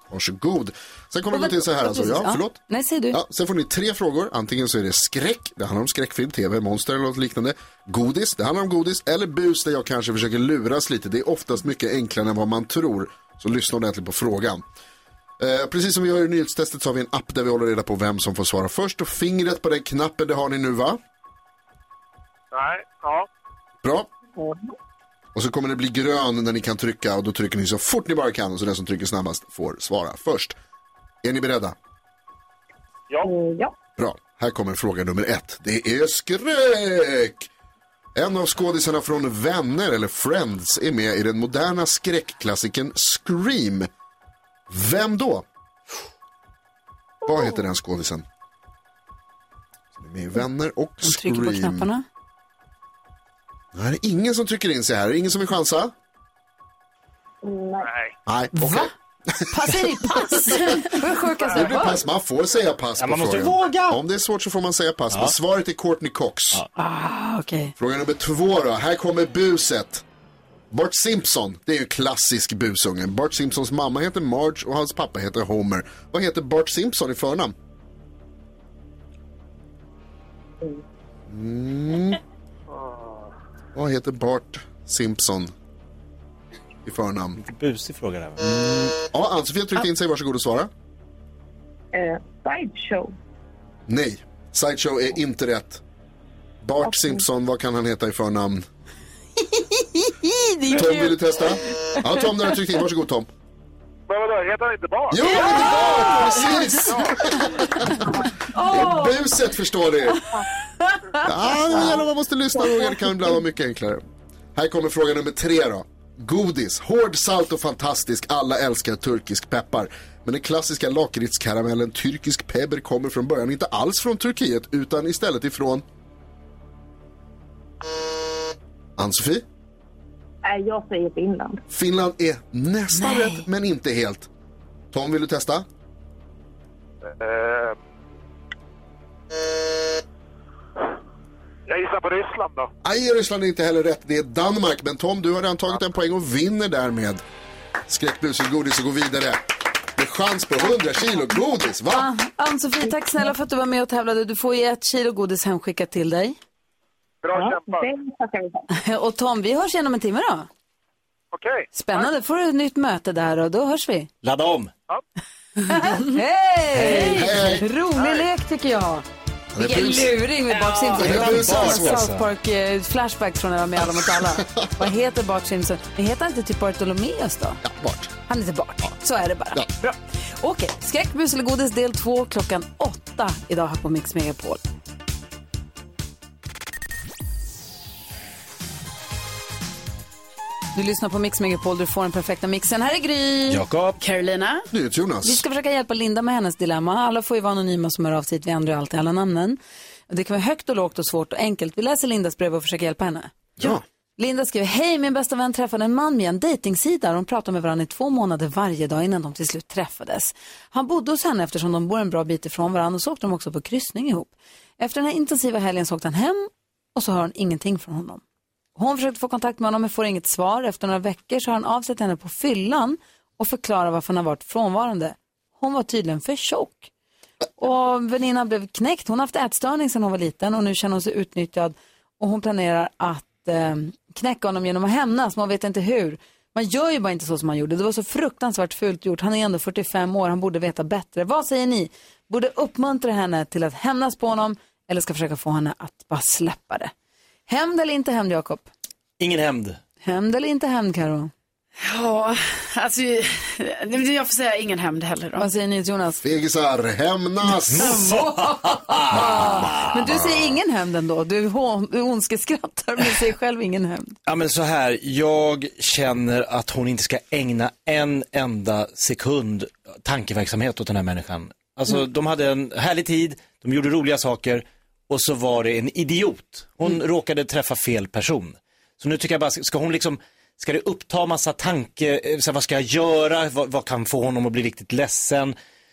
Varsågod. Sen kommer det gå till så här alltså. Precis, Ja, förlåt. Nej, säg du. Ja, sen får ni tre frågor. Antingen så är det skräck, det handlar om skräckfilm, tv, monster eller något liknande. Godis, det handlar om godis. Eller bus, där jag kanske försöker luras lite. Det är oftast mycket enklare än vad man tror. Så lyssna ordentligt på frågan. Eh, precis som vi gör i nyhetstestet så har vi en app där vi håller reda på vem som får svara först. Och fingret på den knappen, det har ni nu va? Nej, ja. Bra. Och så kommer det bli grön när ni kan trycka och då trycker ni så fort ni bara kan. Och så den som trycker snabbast får svara först. Är ni beredda? Ja. Eh, ja. Bra, här kommer fråga nummer ett. Det är skräck! En av skådisarna från Vänner eller Friends är med i den moderna skräckklassikern Scream. Vem då? Vad heter den skådisen? Som är med i Vänner och De trycker på Scream. knapparna. Det här är ingen som trycker in sig här. Ingen som vill chansa? Nej. Nej, okej. Pass, säg pass! Vad sjukaste Det jag blir hört. pass. Man får säga pass Ja, på man måste frågan. våga. Om det är svårt så får man säga pass. Men svaret är Courtney Cox. Ah, okej. Fråga nummer två då. Här kommer buset. Bart Simpson, det är ju en klassisk busunge. Bart Simpsons mamma heter Marge och hans pappa heter Homer. Vad heter Bart Simpson i förnamn? Mm. Vad heter Bart Simpson i förnamn? Busig fråga där. va? Ja, Ann-Sofie har Ah. tryckt in sig. Varsågod och svara. Eh, sideshow. Nej, Sideshow är inte rätt. Bart Simpson, vad kan han heta i förnamn? Det är Tom, vill kul. du testa? Ja, Tom, där har du tryckt in. Varsågod, Tom. Men vadå, heter han inte Bart? Jo, det är klart! Precis! Det är buset, förstår ni. Ja, det gäller man måste lyssna noga. Det kan ibland vara mycket enklare. Här kommer fråga nummer tre då. Godis, hård, salt och fantastisk. Alla älskar turkisk peppar. Men den klassiska lakritskaramellen turkisk pebber kommer från början inte alls från Turkiet utan istället ifrån... Ann-Sofie? Eh, jag säger Finland. Finland är nästan rätt, men inte helt. Tom, vill du testa? Eh. Jag gissar på Ryssland då. Nej, Ryssland är inte heller rätt. Det är Danmark. Men Tom, du har redan tagit en poäng och vinner därmed. Skräckbus och godis och gå vidare. Med chans på 100 kilo godis, va? Ah, Ann-Sofie, tack snälla för att du var med och tävlade. Du får ju ett kilo godis hemskickat till dig. Eh, Bra kämpat. Det tackar vi för. Och Tom, vi hörs igen om en timme då. Okej. Spännande, får du ett nytt möte där och då hörs vi. Ladda om. Mm. Hej! Hej! Rolig lek tycker jag. Det är Vilken bus. luring med Bart Simpson. Det är Jag busigt, har alltså. South Park eh, flashbacks från när jag var med Alla mot alla. Vad heter Bart Simpson? Men heter han inte typ Bartolomeus då? Ja, Bart. Han heter Bart. Så är det bara. Ja. Bra. Okej, skräck, bus eller godis del två klockan åtta idag här på Mix Megapol. Du lyssnar på Mix Megapol, du får den perfekta mixen. Här är Gry! Jakob. Carolina. Vi NyhetsJonas. ska försöka hjälpa Linda med hennes dilemma. Alla får ju vara anonyma som hör av sig hit. Vi ändrar ju alltid alla namnen. Det kan vara högt och lågt och svårt och enkelt. Vi läser Lindas brev och försöker hjälpa henne. Ja. Linda skriver, hej min bästa vän träffade en man via en dejtingsida där de pratade med varandra i två månader varje dag innan de till slut träffades. Han bodde hos henne eftersom de bor en bra bit ifrån varandra och så åkte de också på kryssning ihop. Efter den här intensiva helgen så åkte han hem och så hör hon ingenting från honom. Hon försökte få kontakt med honom men får inget svar. Efter några veckor så har han av sig till henne på fyllan och förklarar varför han har varit frånvarande. Hon var tydligen för tjock. Och väninnan blev knäckt. Hon har haft ätstörning sedan hon var liten och nu känner hon sig utnyttjad. Och hon planerar att eh, knäcka honom genom att hämnas, men hon vet inte hur. Man gör ju bara inte så som han gjorde. Det var så fruktansvärt fult gjort. Han är ändå 45 år, han borde veta bättre. Vad säger ni? Borde uppmuntra henne till att hämnas på honom eller ska försöka få henne att bara släppa det? Hämnd eller inte hämnd, Jakob? Ingen hämnd. Hämnd eller inte hämnd, Karo? Ja, alltså jag får säga ingen hämnd heller då. Vad säger ni Jonas? Fegisar, Mm. hämnas! Men du säger ingen hämnd ändå. Du, hon- du ondskeskrattar men säger själv ingen hämnd. Ja, men så här, jag känner att hon inte ska ägna en enda sekund tankeverksamhet åt den här människan. Alltså, Mm. de hade en härlig tid, de gjorde roliga saker och så var det en idiot. Hon Mm. råkade träffa fel person. Så nu tycker jag bara, ska hon liksom, ska det uppta massa tanke, eh, så här, vad ska jag göra, vad, vad kan få honom att bli riktigt ledsen?